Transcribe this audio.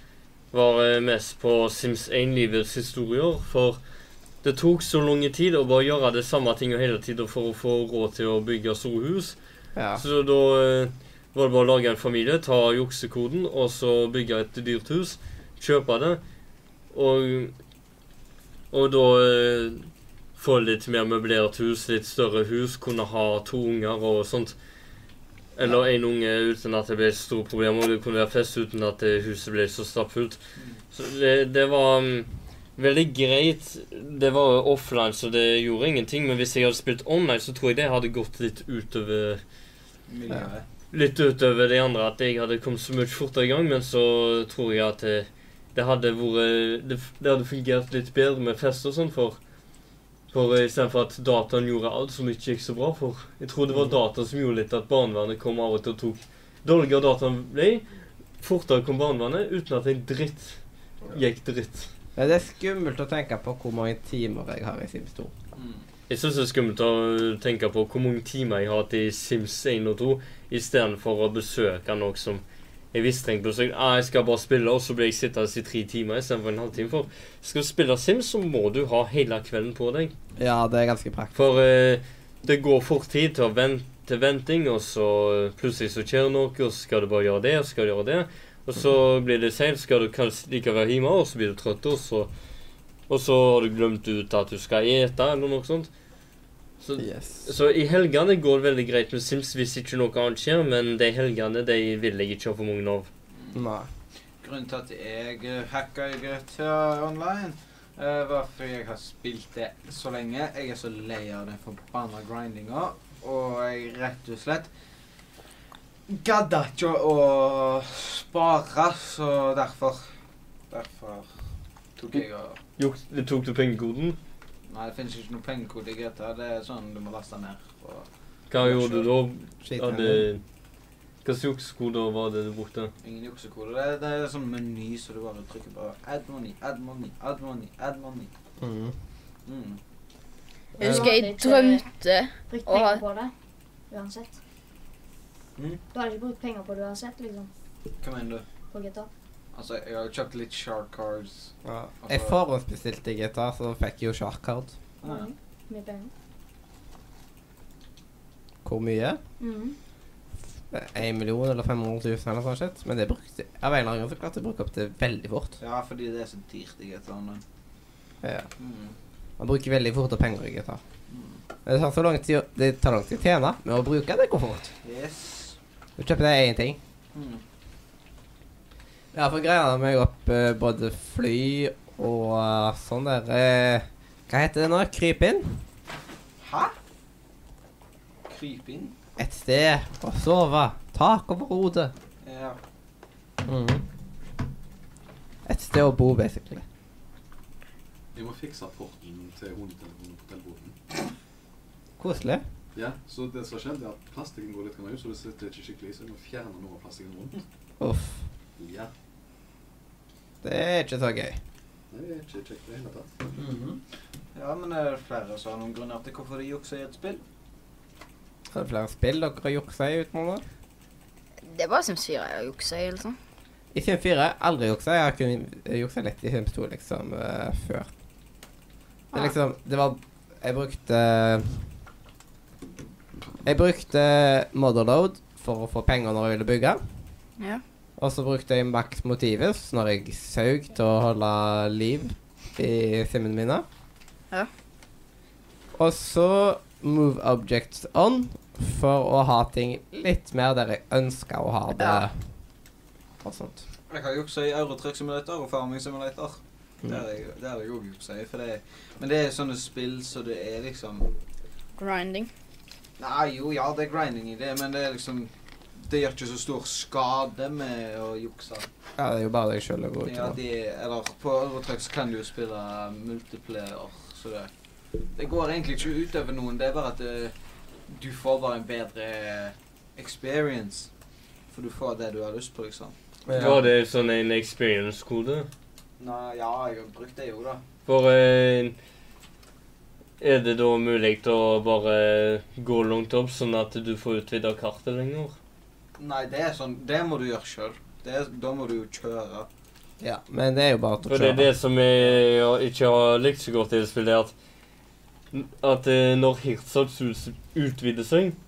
var eh, mest på Sims 1-livets historier, for det tok så lang tid å bare gjøre det samme tinget hele tiden for å få råd til å bygge store hus. Ja. Så da eh, var det bare å lage en familie, ta juksekoden, og så bygge et dyrt hus, kjøpe det, og, og da eh, få litt mer møblert hus, litt større hus, kunne ha to unger og sånt. Eller én unge uten at det ble et stort problem, og det kunne være fest uten at eh, huset ble så stappfullt. Så det, det var mm, veldig greit. Det var offline, så det gjorde ingenting. Men hvis jeg hadde spilt online, så tror jeg det hadde gått litt utover Miljøet. litt utover det andre at jeg hadde kommet så mye fortere i gang, men så tror jeg at eh, det hadde vært Det, f- det hadde fungert litt bedre med fest og sånn, for for Istedenfor at dataen gjorde alt som ikke gikk så bra. For jeg tror det var dataen som gjorde litt at barnevernet kom av og til og tok Dårligere dataen ble, fortere kom barnevernet uten at en dritt gikk dritt. Men det er skummelt å tenke på hvor mange timer jeg har i Sims 2. Mm. Jeg syns det er skummelt å tenke på hvor mange timer jeg har hatt i Sims 1 og 2 istedenfor å besøke noe som jeg visste jeg besøkte. Ah, jeg skal bare spille, og så blir jeg sittende i tre timer istedenfor en halvtime. For skal du spille Sims, så må du ha hele kvelden på deg. Ja, det er ganske praktisk. For eh, det går fort tid til å vente til venting, og så eh, plutselig så skjer det noe, og så skal du bare gjøre det, og så skal du gjøre det. Og så blir det seint, skal du kanskje like være hjemme, og så blir du trøtt, og så Og så har du glemt ut at du skal ete, eller noe sånt. Så, Yes. så i helgene går det veldig greit med Sims hvis ikke noe annet skjer, men de helgene de vil jeg ikke ha for mange av. Nei. Grunnen til at jeg eh, hacka i GTA Online, eh, var fordi jeg har spilt det så lenge. Jeg er så lei av den forbanna grindinga, og jeg rett og slett gadda ikke å spare, så derfor Derfor tok jeg og Jo, det tok du pengekoden? Nei, det finnes ikke noe pengekode i GTA. Det er sånn du må laste ned. Og Hva gjorde du da? Skit i Hadde, det. hva slags juksekoder var det du brukte? ingen juksekode. Det, det er sånn meny, så du bare trykker på add money, add money, add money. add money. Mm. Mm. Jeg Ja. husker jeg drømte Brukt Og- penger på det, uansett. Mm. Du hadde ikke brukt penger på det uansett, liksom, Hva mener du? på GTA. Altså, jeg har jo kjøpt litt shark cards. Ja. Jeg forhåndsbestilte gitar, så fikk jeg jo shark card. Ah, Ja. Mye penger. Hvor mye? Mhm. 1 million eller 500 000 eller sånn shit. Men det brukte av en eller annen grunn så klarte jeg å bruke opp det veldig fort. Ja, fordi det er så dyrt i GTA nå. Ja. Mm. Man bruker veldig fort opp penger i gitar. Det tar så lang tid, å- det tar lang tid å tjene, men å bruke det går fort. Yes. Du kjøper deg én ting. Mm. Ja, for greia med opp eh, både fly og eh, sånn der eh, Hva heter det nå? Kryp inn Hæ? Krype inn? et sted og sove. Tak over hodet. Ja. Et sted å bo, basically. Jeg må fikse porten til hodetelefonen på telefonen. Koselig. Ja, så det som har skjedd, er at plastikken går litt grann ut, så det sitter ikke skikkelig i seg. Jeg må fjerne noe av plastikken rundt. Uff. Ja, Det er ikke så gøy. det er ikke kjekt i det hele tatt. Mm-hmm. Ja, men er det flere som har noen grunner til hvorfor de jukser i et spill? Er det flere spill dere har juksa i utenom det? Det var Sims 4 jeg juksa i. liksom. I Sim 4 aldri juksa. Jeg har kun juksa litt i Sims 2 liksom eh, før. Det er liksom Det var Jeg brukte Jeg brukte Motherload for å få penger når jeg ville bygge. Ja. Og så brukte jeg Max Motivus når jeg saug til å holde liv i simmene mine. Ja. Og så Move Objects On for å ha ting litt mer der jeg ønsker å ha det. Ja. Og sånt. Jeg har juksa i Eurotruck-simulator og farming-simulator. Mm. Der er jeg- der er jeg òg juksa i. For det er, men det er sånne spill så det er liksom Grinding. Nei, jo, ja, det er grinding i det, men det er liksom Det gjør ikke så stor skade med å jukse. Ja, det er jo bare deg sjøl å gå ut Ja, til. de, eller på Eurotruck så kan du jo spille multiplayer, så det Det går egentlig ikke ut over noen, det er bare at eh, du får bare en bedre experience. For du får det du har lyst på, liksom. Var det sånn en experience-kode? Nei, ja, jeg har brukt det jo, da. For eh, er det da mulig å bare gå langt opp, sånn at du får utvida kartet lenger? Nei, det er sånn Det må du gjøre sjøl. Da må du jo kjøre. Ja, men det er jo bare til å For det er kjøre. det som jeg har- ikke har likt så godt i det spillet, er at, at eh, når Hirtshals hus utvider seg,